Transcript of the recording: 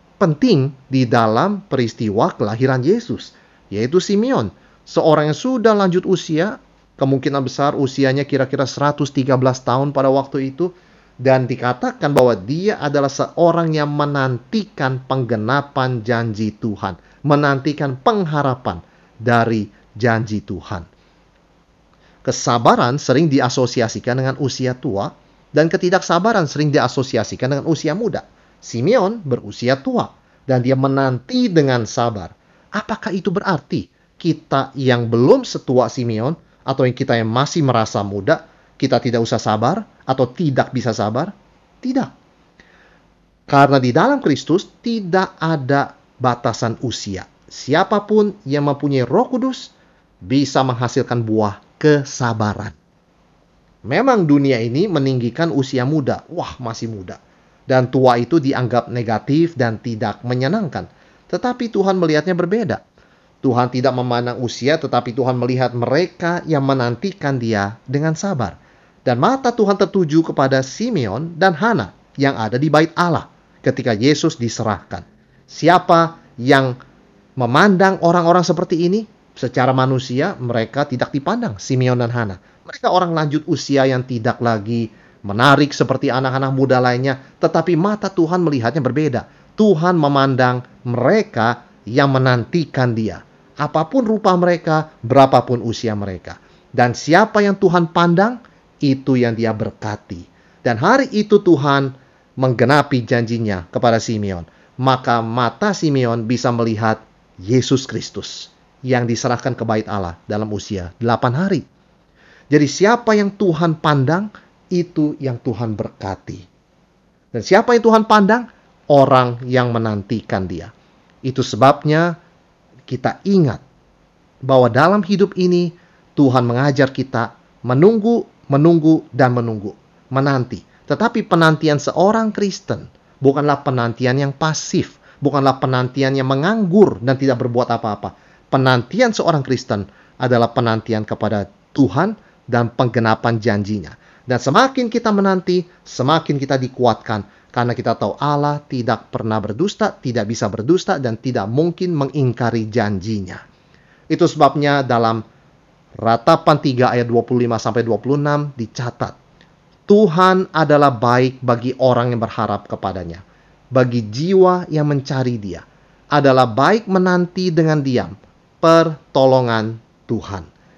penting di dalam peristiwa kelahiran Yesus, yaitu Simeon, seorang yang sudah lanjut usia, kemungkinan besar usianya kira-kira 113 tahun pada waktu itu dan dikatakan bahwa dia adalah seorang yang menantikan penggenapan janji Tuhan, menantikan pengharapan dari janji Tuhan. Kesabaran sering diasosiasikan dengan usia tua dan ketidaksabaran sering diasosiasikan dengan usia muda. Simeon berusia tua dan dia menanti dengan sabar. Apakah itu berarti kita yang belum setua Simeon atau yang kita yang masih merasa muda, kita tidak usah sabar atau tidak bisa sabar? Tidak. Karena di dalam Kristus tidak ada batasan usia. Siapa pun yang mempunyai Roh Kudus bisa menghasilkan buah kesabaran. Memang dunia ini meninggikan usia muda. Wah, masih muda. Dan tua itu dianggap negatif dan tidak menyenangkan. Tetapi Tuhan melihatnya berbeda. Tuhan tidak memandang usia, tetapi Tuhan melihat mereka yang menantikan Dia dengan sabar. Dan mata Tuhan tertuju kepada Simeon dan Hana yang ada di bait Allah ketika Yesus diserahkan. Siapa yang memandang orang-orang seperti ini? Secara manusia mereka tidak dipandang Simeon dan Hana. Mereka orang lanjut usia yang tidak lagi menarik seperti anak-anak muda lainnya, tetapi mata Tuhan melihatnya berbeda. Tuhan memandang mereka yang menantikan Dia, apa pun rupa mereka, berapapun usia mereka. Dan siapa yang Tuhan pandang, itu yang dia berkati. Dan hari itu Tuhan menggenapi janjinya kepada Simeon. Maka mata Simeon bisa melihat Yesus Kristus yang diserahkan ke bait Allah dalam usia 8 hari. Jadi siapa yang Tuhan pandang, itu yang Tuhan berkati. Dan siapa yang Tuhan pandang? Orang yang menantikan dia. Itu sebabnya kita ingat bahwa dalam hidup ini Tuhan mengajar kita menunggu menunggu dan menunggu, menanti. Tetapi penantian seorang Kristen bukanlah penantian yang pasif, bukanlah penantian yang menganggur dan tidak berbuat apa-apa. Penantian seorang Kristen adalah penantian kepada Tuhan dan penggenapan janjinya. Dan semakin kita menanti, semakin kita dikuatkan karena kita tahu Allah tidak pernah berdusta, tidak bisa berdusta dan tidak mungkin mengingkari janjinya. Itu sebabnya dalam Ratapan 3 ayat 25 sampai 26 dicatat. Tuhan adalah baik bagi orang yang berharap kepadanya. Bagi jiwa yang mencari dia. Adalah baik menanti dengan diam. Pertolongan Tuhan.